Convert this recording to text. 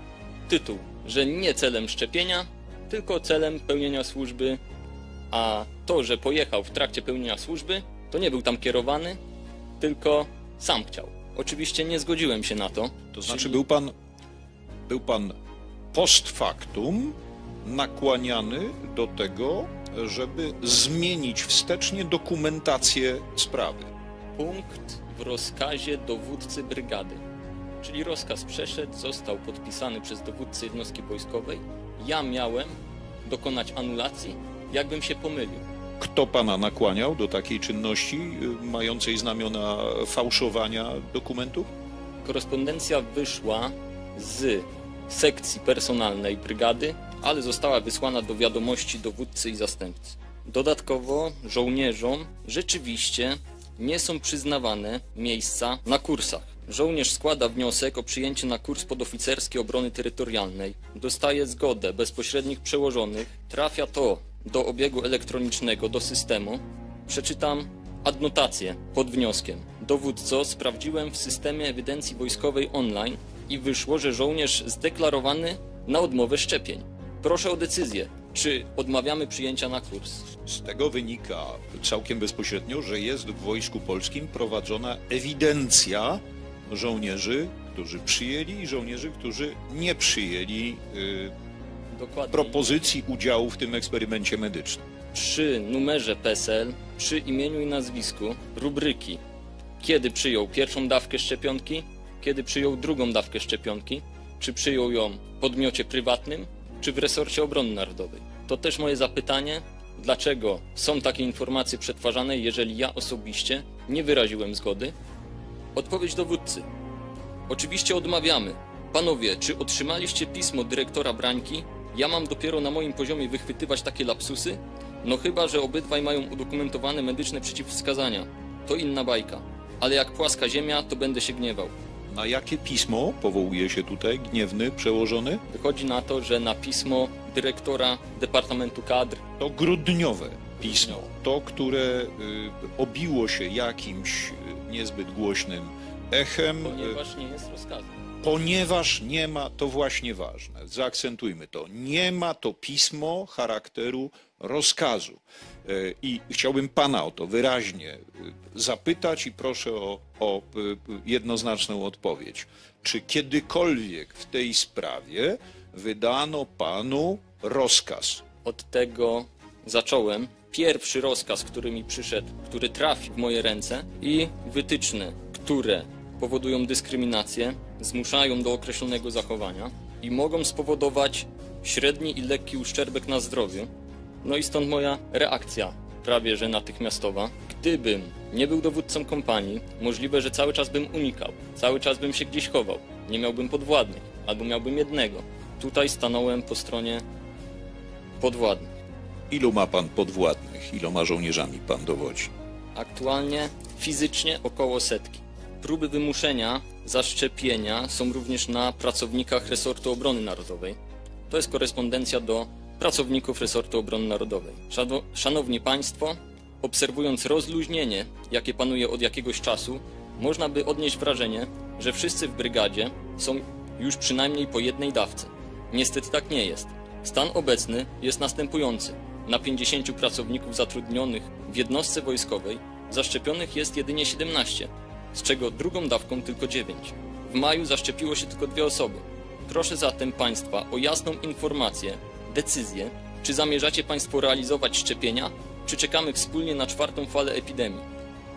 tytuł, że nie celem szczepienia, tylko celem pełnienia służby, a to, że pojechał w trakcie pełnienia służby, to nie był tam kierowany, tylko sam chciał. Oczywiście nie zgodziłem się na to. To znaczy był pan, był pan post factum nakłaniany do tego, żeby zmienić wstecznie dokumentację sprawy. punkt w rozkazie dowódcy brygady. Czyli rozkaz przeszedł, został podpisany przez dowódcę jednostki wojskowej. Ja miałem dokonać anulacji, jakbym się pomylił. Kto pana nakłaniał do takiej czynności y, mającej znamiona fałszowania dokumentów? Korespondencja wyszła z sekcji personalnej brygady, ale została wysłana do wiadomości dowódcy i zastępcy. Dodatkowo żołnierzom rzeczywiście nie są przyznawane miejsca na kursach. Żołnierz składa wniosek o przyjęcie na kurs podoficerski obrony terytorialnej, dostaje zgodę bezpośrednich przełożonych, trafia to do obiegu elektronicznego, do systemu. Przeczytam adnotację pod wnioskiem. Dowódco, sprawdziłem w systemie ewidencji wojskowej online i wyszło, że żołnierz zdeklarowany na odmowę szczepień. Proszę o decyzję, czy odmawiamy przyjęcia na kurs. Z tego wynika całkiem bezpośrednio, że jest w Wojsku Polskim prowadzona ewidencja żołnierzy, którzy przyjęli i żołnierzy, którzy nie przyjęli y, Dokładnie. propozycji udziału w tym eksperymencie medycznym. przy numerze PESEL, przy imieniu i nazwisku, rubryki, kiedy przyjął pierwszą dawkę szczepionki, kiedy przyjął drugą dawkę szczepionki, czy przyjął ją w podmiocie prywatnym, czy w resorcie obrony narodowej. To też moje zapytanie, dlaczego są takie informacje przetwarzane, jeżeli ja osobiście nie wyraziłem zgody? Odpowiedź dowódcy. Oczywiście odmawiamy. Panowie, czy otrzymaliście pismo dyrektora Brańki? Ja mam dopiero na moim poziomie wychwytywać takie lapsusy? No chyba, że obydwaj mają udokumentowane medyczne przeciwwskazania. To inna bajka. Ale jak płaska ziemia, to będę się gniewał. Na jakie pismo powołuje się tutaj gniewny przełożony? Wychodzi na to, że na pismo dyrektora Departamentu Kadr To grudniowe pismo, to, które y, obiło się jakimś y, niezbyt głośnym echem, y, ponieważ nie jest rozkazem. Ponieważ nie ma, to właśnie ważne, zaakcentujmy to, nie ma to pismo charakteru rozkazu. Y, I chciałbym pana o to wyraźnie y, zapytać i proszę o, o y, jednoznaczną odpowiedź. Czy kiedykolwiek w tej sprawie wydano panu rozkaz? Od tego zacząłem. Pierwszy rozkaz, który mi przyszedł, który trafił w moje ręce i wytyczne, które powodują dyskryminację, zmuszają do określonego zachowania i mogą spowodować średni i lekki uszczerbek na zdrowiu. No i stąd moja reakcja, prawie że natychmiastowa. Gdybym nie był dowódcą kompanii, możliwe, że cały czas bym unikał, cały czas bym się gdzieś chował, nie miałbym podwładnych, albo miałbym jednego. Tutaj stanąłem po stronie podwładnych. Ilu ma pan podwładnych? Iloma żołnierzami pan dowodzi? Aktualnie fizycznie około setki. Próby wymuszenia zaszczepienia są również na pracownikach resortu obrony narodowej. To jest korespondencja do pracowników resortu obrony narodowej. Szano- Szanowni Państwo, obserwując rozluźnienie, jakie panuje od jakiegoś czasu, można by odnieść wrażenie, że wszyscy w brygadzie są już przynajmniej po jednej dawce. Niestety tak nie jest. Stan obecny jest następujący. Na 50 pracowników zatrudnionych w jednostce wojskowej zaszczepionych jest jedynie 17, z czego drugą dawką tylko 9. W maju zaszczepiło się tylko dwie osoby. Proszę zatem Państwa o jasną informację, decyzję, czy zamierzacie Państwo realizować szczepienia, czy czekamy wspólnie na czwartą falę epidemii.